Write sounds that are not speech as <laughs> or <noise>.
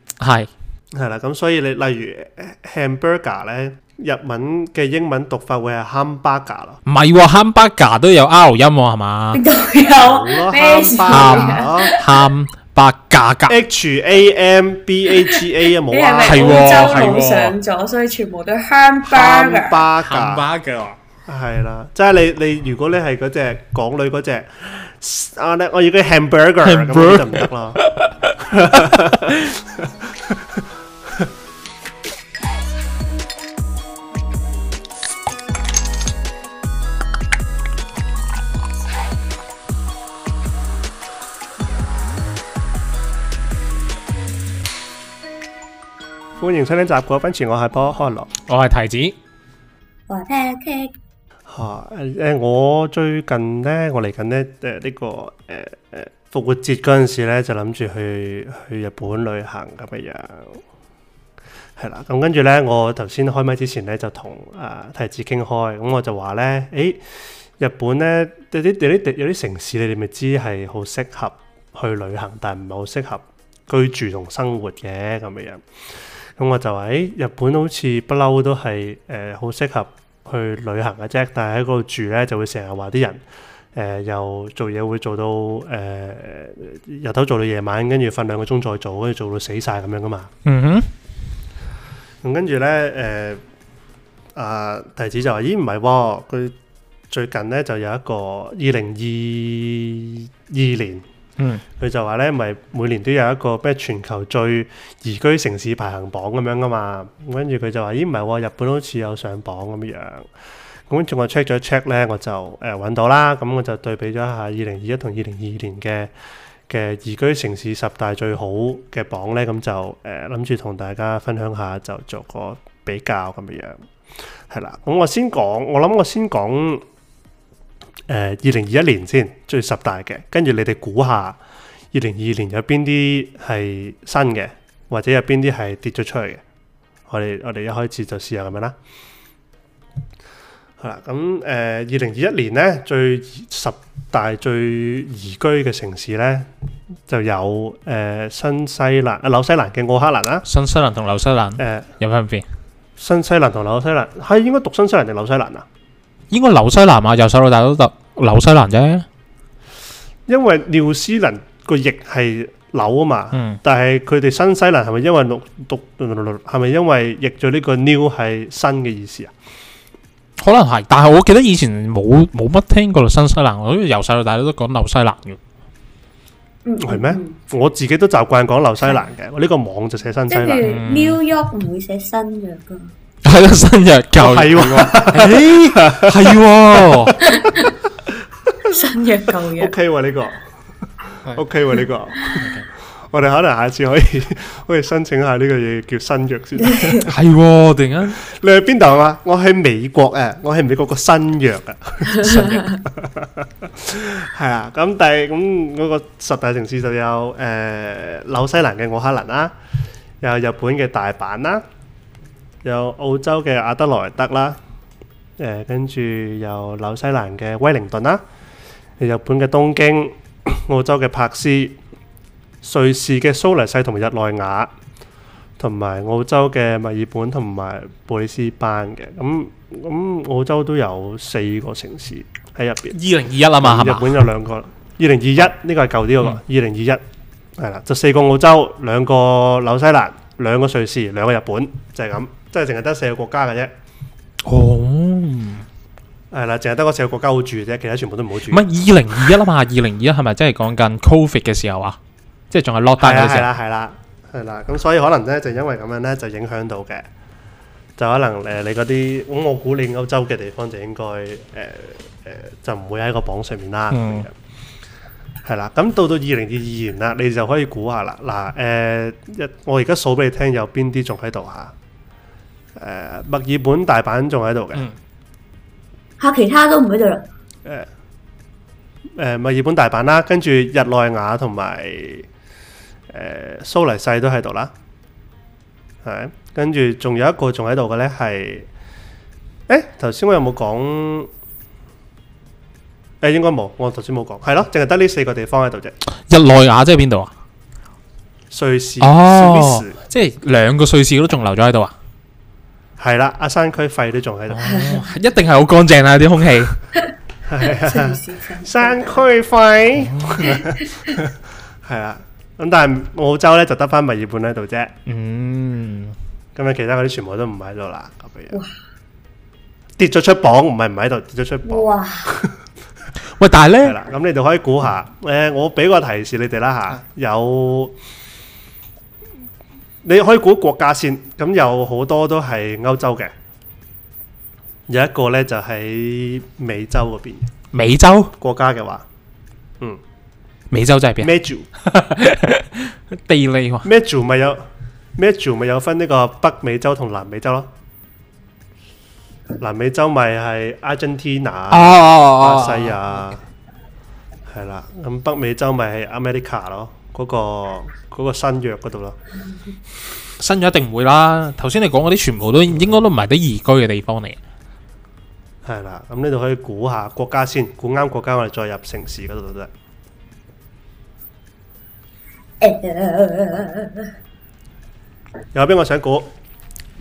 係係啦，咁所以你例如呃 hamburger 呢，日文嘅英文讀法會係 hamburger 咯，唔係喎？hamburger 都有 R 音喎，係嘛好咯有咩事，hamburger 咯？hamburger 格，H A M B A G A 啊你冇係啊咪係喎澳洲係佬喎上咗，所以全部都 hamburger？ ，hamburger。 hamburger 係啦，即係你你如果你係嗰只港女嗰只啊，你我要佢 hamburger 咁樣就唔得啦。歡迎收聽《雜果奔馳》，我係波開樂。我係提子，我係 pancake，嚇誒誒，我最近咧，我嚟緊咧誒呢個誒誒復活節嗰陣時咧，就諗住去去日本旅行咁嘅樣，係啦。咁跟住咧，我頭先開麥之前咧，就同啊提子傾開，咁我就話咧，誒日本咧有啲有啲有啲城市你哋咪知係好適合去旅行，但唔係好適合居住同生活嘅咁嘅樣。咁我就話：，誒、日本好似不嬲都係誒好適合去旅行嘅啫，但係喺嗰度住咧就會成日話啲人誒、呃又做嘢會做到誒、呃由頭做到夜晚，跟住瞓兩個鐘再做，跟住做到死晒咁樣噶嘛。嗯咁跟住咧誒啊提子就話：，咦唔係喎，佢最近咧就有一個二零二二年。哼，嗯佢就話咧，咪每年都有一個咩全球最宜居城市排行榜咁樣噶嘛。咁跟住佢就話：咦，唔係喎，日本好似有上榜咁樣。咁跟住我 check 咗 check 咧，我就誒揾、到啦。咁我就對比咗一下二零二一同二零二二年嘅嘅宜居城市十大最好嘅榜咧，咁就誒諗住同大家分享下，就做個比較咁樣。係啦，咁我先講，我諗我先講誒二零二一年先最十大嘅，跟住你哋估下。二零二二年有邊啲係新嘅，或者有邊啲係跌咗出去嘅？我哋我哋一開始就試下咁樣啦。好啦，咁誒二零二一年咧最十大最宜居嘅城市咧，就有誒、呃新西蘭啊紐西蘭嘅奧克蘭啦，新西蘭同紐西蘭誒、有分別？新西蘭同紐西蘭係應該讀新西蘭定紐西蘭啊？應該紐西蘭啊，由細到大都得紐西蘭啫。因為紐西蘭個譯係紐啊嘛。嗯，但係佢哋新西蘭係咪因為讀讀係咪因為譯咗呢個 new 係新嘅意思啊？可能係，但係我記得以前冇冇乜聽過新西蘭，我好似由細到大都講紐西蘭嘅。嗯係咩嗯我自己都習慣講紐西蘭嘅，我呢個網就寫新西即係蘭。譬如 New York 唔會寫新約噶，係咯，新約教係喎誒係喎，新約舊約。 ，OK 喎呢個，OK 喎呢 <laughs> 個，我哋可能下次可以 <laughs> 可以申請下呢個嘢叫新約 <laughs> 先。係喎，突然間你去邊度啊？我喺美國啊，我喺美國個新約啊。 <clears throat> 係啊，咁但係咁嗰個十大城市就有誒、呃、紐西蘭嘅奧克蘭啦，有日本嘅大阪啦，有澳洲嘅阿德萊德啦，誒、跟住有紐西蘭嘅威靈頓啦，日本嘅東京，澳洲嘅柏斯，瑞士嘅蘇黎世同埋日內瓦。同埋澳洲嘅墨爾本同埋布里斯班嘅，咁咁澳洲都有四個城市喺入邊。二零二一啊嘛，係嗯嗯日嘛？本有兩個，二零二一呢個係舊啲嗰個，二零二一係啦，就四個澳洲，兩個紐西蘭，兩個瑞士，兩個日本，就係、咁，即係淨係得四個國家嘅啫。哦。係啦，淨係得嗰四個國家好住嘅啫，其他全部都唔好住。唔係二零二一啊嘛，二零二一係咪真係講緊 Covid 嘅時候啊？即係仲係係 lockdown 啦係嘅時候。啦係啦係啦，咁所以可能咧就因為咁樣咧就影響到嘅，就可能誒、呃你嗰啲咁我估你歐洲嘅地方就應該誒誒、呃就唔會喺個榜上面啦。咁嗯樣係啦，咁到到二零二二年啦，你就可以估下啦。嗱，誒、呃一我而家數俾你聽，有邊啲仲喺度嚇？誒、墨爾本、大阪仲喺度嘅。誒、嗯嚇，其他都唔喺度啦。呃墨爾本、大阪啦，跟住日內瓦同埋誒蘇黎世都喺度啦。係，跟住仲有一個仲喺度嘅咧係，誒頭先我有冇講？誒應該冇，我頭先冇講，係咯，淨係得呢四個地方喺度啫。日內瓦即係邊度啊？瑞士、哦 Swiss，即係兩個瑞士都仲留咗喺度啊！係啦，阿山區肺都仲喺度。一定係好乾淨啦啲 <laughs> 空氣。瑞士山山區肺 <laughs> 係啦，咁但係澳洲咧就得翻墨爾本喺度啫，嗯，咁樣其他嗰啲全部都唔喺度啦，咁樣。跌咗出榜，唔係唔喺度，跌咗出榜。哇！喂，但係係咧，啦，咁你哋可以估下，誒、我俾個提示你哋啦嚇，有你可以估國家先，咁有好多都係歐洲嘅，有一個呢就喺美洲嗰邊美洲國家嘅話，嗯美洲真係邊 <laughs> 啊？ ，Meju，Meju 地理喎，咪有 Meju 咪有分呢個北美洲同南美洲咯，南美洲咪係 Argentina、啊哦巴哦哦西啊，係啦，咁北美洲咪係 America 咯，嗰、個嗰、個新約嗰度咯，新咗一定唔會啦。頭先你講嗰啲全部都應該都唔係啲宜居嘅地方嚟。係啦，咁呢度可以估下國家先，估啱國家我哋再入城市嗰度都得。誒有邊個想估？